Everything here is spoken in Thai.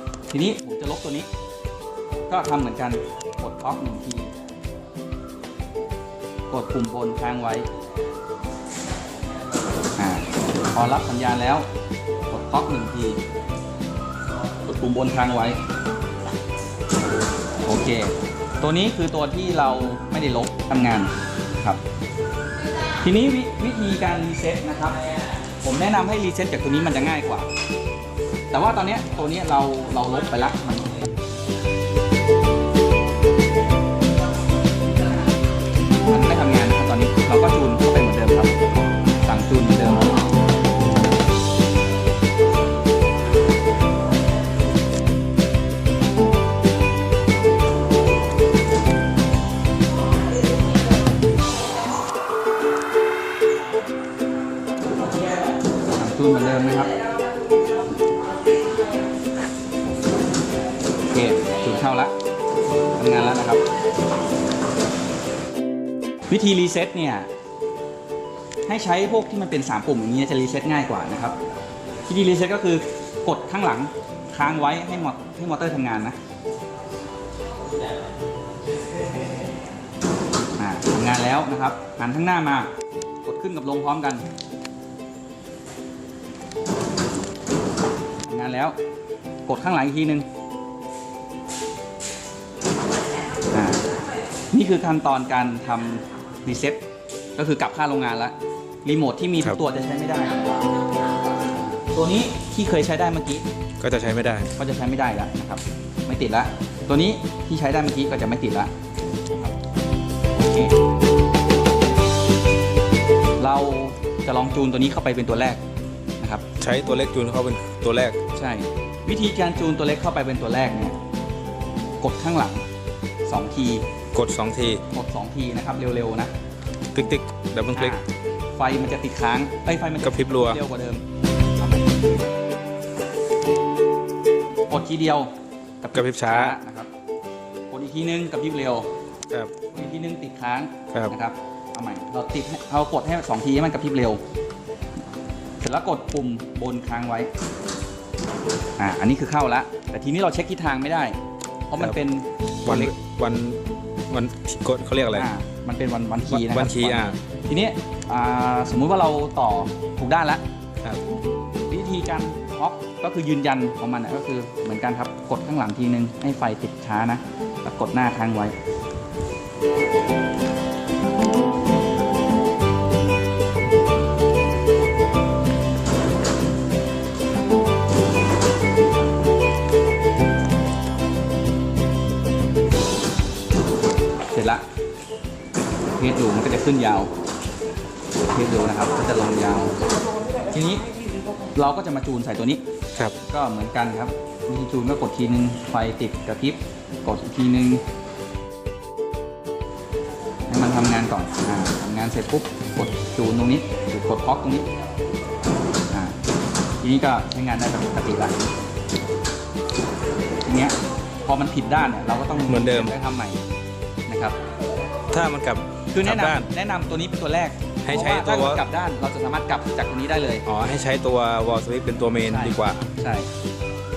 ทีนี้ผมจะลบตัวนี้ ก็ทำเหมือนกันกดออฟหนึ่งที กดปุ่มบนค้างไว้อาพอรับสัญญาณแล้ว กดท็อกหนึ่งที กดปุ่มบนค้างไว้ โอเค ตัวนี้คือตัวที่เราไม่ได้ลบทำงานครับ ทีนี้ววิธีการรีเซ็ตนะครับ ผมแนะนำให้รีเซ็ตจากตัวนี้มันจะง่ายกว่า แต่ว่าตอนเนี้ยตัวเนี้ยเราเราลบไปละมัน ทำงานแล้วนะครับ วิธีรีเซ็ตเนี่ยให้ใช้พวกที่มันเป็น 3 ปุ่มอย่างนี้จะรีเซ็ตง่ายกว่านะครับ วิธีรีเซ็ตก็คือกดข้างหลังค้างไว้ให้มอให้มอเตอร์ทำงานนะทำงานแล้วนะครับหันข้างหน้ามากดขึ้นกับลงพร้อมกันทำงานแล้ว กดข้างหลังอีกทีนึง นี่คือขั้นตอนการทำรีเซ็ตก็คือกลับค่าโรงงานแล้วรีโมทที่มีทุครักบตัวจะใช้ไม่ได้ ตัวนี้ที่เคยใช้ได้เมื่อกี้ ก็จะใช้ไม่ได้ ก็จะใช้ไม่ได้แล้วนะครับ ไม่ติดละตัวนี้ที่ใช้ได้เมื่อกี้ก็จะไม่ติดละนะครับโอเคเราจะลองจูนตัวนี้เข้าไปเป็นตัวแรกนะครับ ใช้ตัวเล็กจูนเข้าเป็นตัวแรก ใช่ วิธีการจูนตัวเล็กเข้าไปเป็นตัวแรกเนี่ยกดข้างหลัง2ที กด 2 ที กด 2 ทีนะครับเร็วๆนะติ๊กติ๊กดับเบิลคลิกอ่าไฟมันจะติดค้างไอ้ยไฟมันจะกระพริบรัว เร็วกว่าเดิมเอาใหม่กดทีเดียวกระพริบช้า นะครับกดอีกทีนึงกับพริบเร็วครับกดอีกทีนึงติดค้างครับนะครับเอาใหม่เราติดให้เรากดให้สองทีให้มันกระพริบเร็ว เสร็จแล้วกดปุ่มบนค้างไว้อ่าอันนี้คือเข้าละแต่ทีนี้เราเช็คทิศทางไม่ได้ เพราะมันเป็นวันเล็กวัน วันกดเขาเรียกอะไรอ่ามันเป็นวันวันคีย์นะครัวันคีย์อ่าทีนี้อ่าสมมุติว่าเราต่อถูกด้านแล้วครับวิธีการล็อกก็คือยืนยันของมันนะก็คือเหมือนกันครับกดข้างหลังทีนึงให้ไฟติดช้านะแล้วกดหน้าค้างไว้ ละเทสดูมันก็จะขึ้นยาวเทสดูนะครับ ก็จะลงยาว ทีนี้เราก็จะมาจูนใส่ตัวนี้ครับ ก็เหมือนกันครับวิธีจูนก็กดทีนึงไฟติดกระพริบกดอีกทีนึงให้มันทำงานก่อนอ่าทำงานเสร็จปุ๊บกดจูนตรงนี้หรือกดพ็อกตรงนี้อ่าทีนี้ก็ใช้งานได้ปกติละทีเนี้ยพอมันผิดด้านเนี่ยเราก็ต้องเหมือนเดิมได้ทำใหม่ นะครับถ้ามันกลับคือแนะกลับด้าน นำแนะนำตัวนี้เป็นตัวแรกให้ใช้เพราะาถ้าตัวกลับด้านเราจะสามารถกลับจากตรงนี้ได้เลย อ๋อให้ใช้ตัววอลสวิตเป็นตัวเมนใช่ ดีกว่า ใช่